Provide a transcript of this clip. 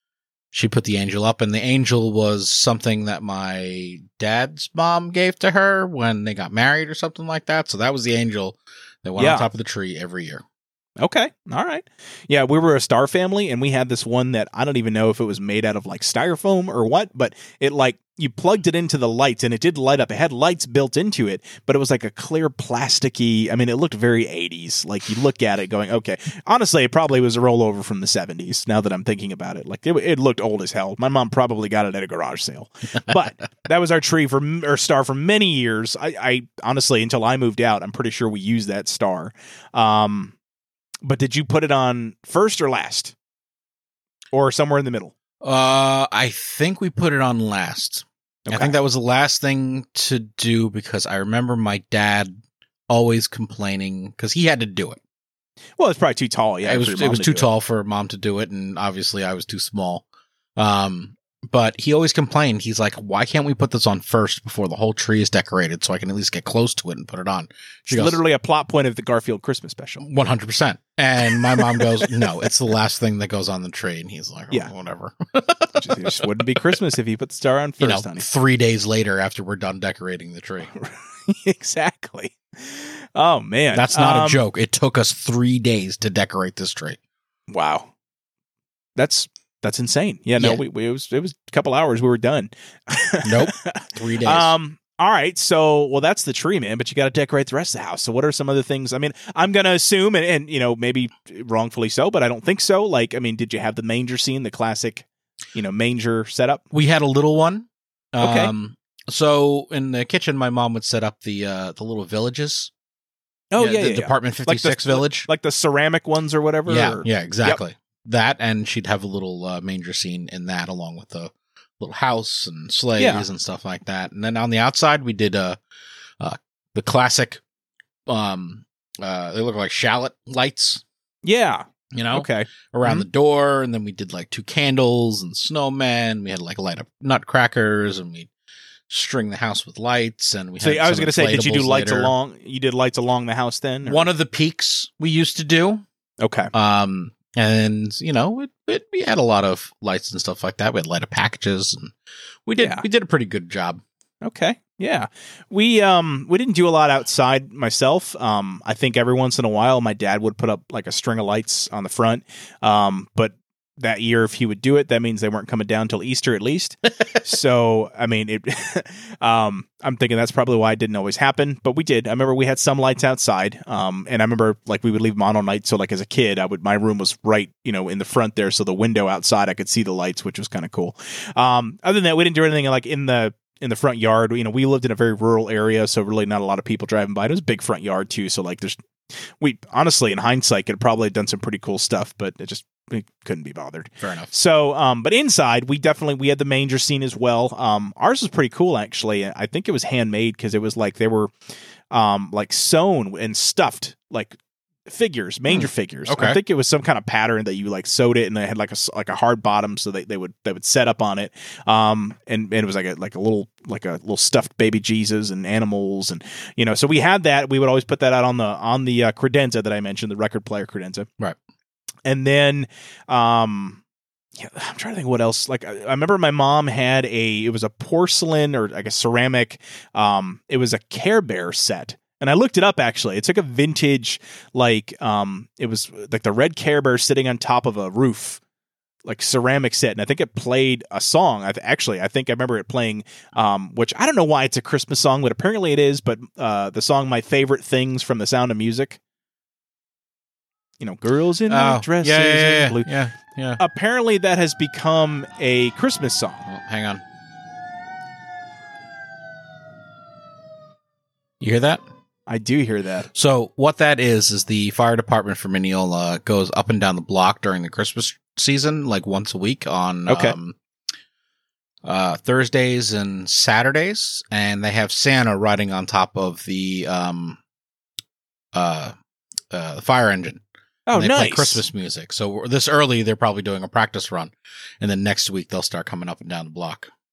she put the angel up, and the angel was something that my dad's mom gave to her when they got married or something like that. So that was the angel that went Yeah. on top of the tree every year. Okay. All right. Yeah, we were a star family and we had this one that I don't even know if it was made out of like styrofoam or what, but it like you plugged it into the lights and it did light up. It had lights built into it, but it was like a clear plasticky. I mean, it looked very 80s. Like you look at it going, okay. Honestly, it probably was a rollover from the 70s now that I'm thinking about it. Like it, it looked old as hell. My mom probably got it at a garage sale. But that was our tree for or star for many years. I, I honestly until I moved out, I'm pretty sure we used that star. Um but did you put it on first or last? or somewhere in the middle? Uh, I think we put it on last. I think that was the last thing to do because I remember my dad always complaining because he had to do it. Well, it's probably too tall. Yeah, it was for your it mom was to too do tall for mom to do it, and obviously I was too small. Um, but he always complained. He's like, "Why can't we put this on first before the whole tree is decorated, so I can at least get close to it and put it on?" It's literally a plot point of the Garfield Christmas special. one hundred percent. And my mom goes, "No, it's the last thing that goes on the tree." And he's like, oh, Yeah. whatever." It just, it just wouldn't be Christmas if you put the star on first, you know, honey. three days later after we're done decorating the tree. exactly. Oh man, That's not Um, a joke. It took us three days to decorate this tree. Wow, that's that's insane. Yeah, no, Yeah. We, we it was it was a couple hours. We were done. Nope. Three days. Um. All right. So, well, that's the tree, man. But you got to decorate the rest of the house. So, what are some other things? I mean, I'm gonna assume, and, and you know, maybe wrongfully so, but I don't think so. Like, I mean, did you have the manger scene, the classic, you know, manger setup? we had a little one. Okay. Um, so in the kitchen, my mom would set up the uh, the little villages. Oh, the Department Like Fifty the- Six village. like the ceramic ones or whatever. yeah, or- yeah, exactly. That, and she'd have a little uh, manger scene in that, along with the little house and sleighs Yeah. and stuff like that. And then on the outside, we did uh, uh the classic. Um, uh, they look like shallot lights, yeah. you know, Okay. around Mhm. the door, and then we did like two candles and snowmen. We had like light up nutcrackers, and we string the house with lights. And we So had I was some gonna say, did you do inflatables lights later. along? You did lights along the house then? or- One of the peaks we used to do Okay. um, and you know, it, it, we had a lot of lights and stuff like that. We had light up packages, and we did Yeah. we did a pretty good job. Okay. Yeah. We um we didn't do a lot outside myself. Um I think every once in a while my dad would put up like a string of lights on the front. Um but that year if he would do it that means they weren't coming down till Easter at least. so, I mean, it um I'm thinking that's probably why it didn't always happen, but we did. I remember we had some lights outside. Um and I remember like we would leave them on all night so like as a kid I would my room was right, you know, in the front there so the window outside I could see the lights which was kind of cool. Um other than that we didn't do anything like in the in the front yard. You know, we lived in a very rural area, so really not a lot of people driving by. It was a big front yard too, so like there's we honestly in hindsight could probably have done some pretty cool stuff, but it just we couldn't be bothered. Fair enough. So, um, but inside we definitely we had the manger scene as well. Um, ours was pretty cool actually. I think it was handmade because it was like they were, um, like sewn and stuffed like figures, manger figures. Hmm. Okay. I think it was some kind of pattern that you like sewed it and they had like a s- like a hard bottom so they, they would they would set up on it. Um, and, and it was like a like a little like a little stuffed baby Jesus and animals and you know so we had that. We would always put that out on the on the uh, credenza that I mentioned, the record player credenza. Right. And then, um, yeah, I'm trying to think what else. Like I, I remember my mom had a it was a porcelain or like a ceramic. Um, it was a Care Bear set, and I looked it up actually. It's like a vintage like um, it was like the red Care Bear sitting on top of a roof. Like ceramic set, and I think it played a song. I th- actually, I think I remember it playing, um, which I don't know why it's a Christmas song, but apparently it is. But uh, the song "My Favorite Things" from The Sound of Music, you know, girls in Oh, white dresses yeah, yeah, and yeah, blue yeah, yeah. apparently that has become a Christmas song. Well, Oh, hang on. You hear that? I do hear that. So what that is is the fire department for Mineola goes up and down the block during the Christmas season, like once a week on Okay. um, uh, Thursdays and Saturdays, and they have Santa riding on top of the um, uh, uh, fire engine. Oh, And they nice. play Christmas music. So we're- this early, they're probably doing a practice run, and then next week they'll start coming up and down the block.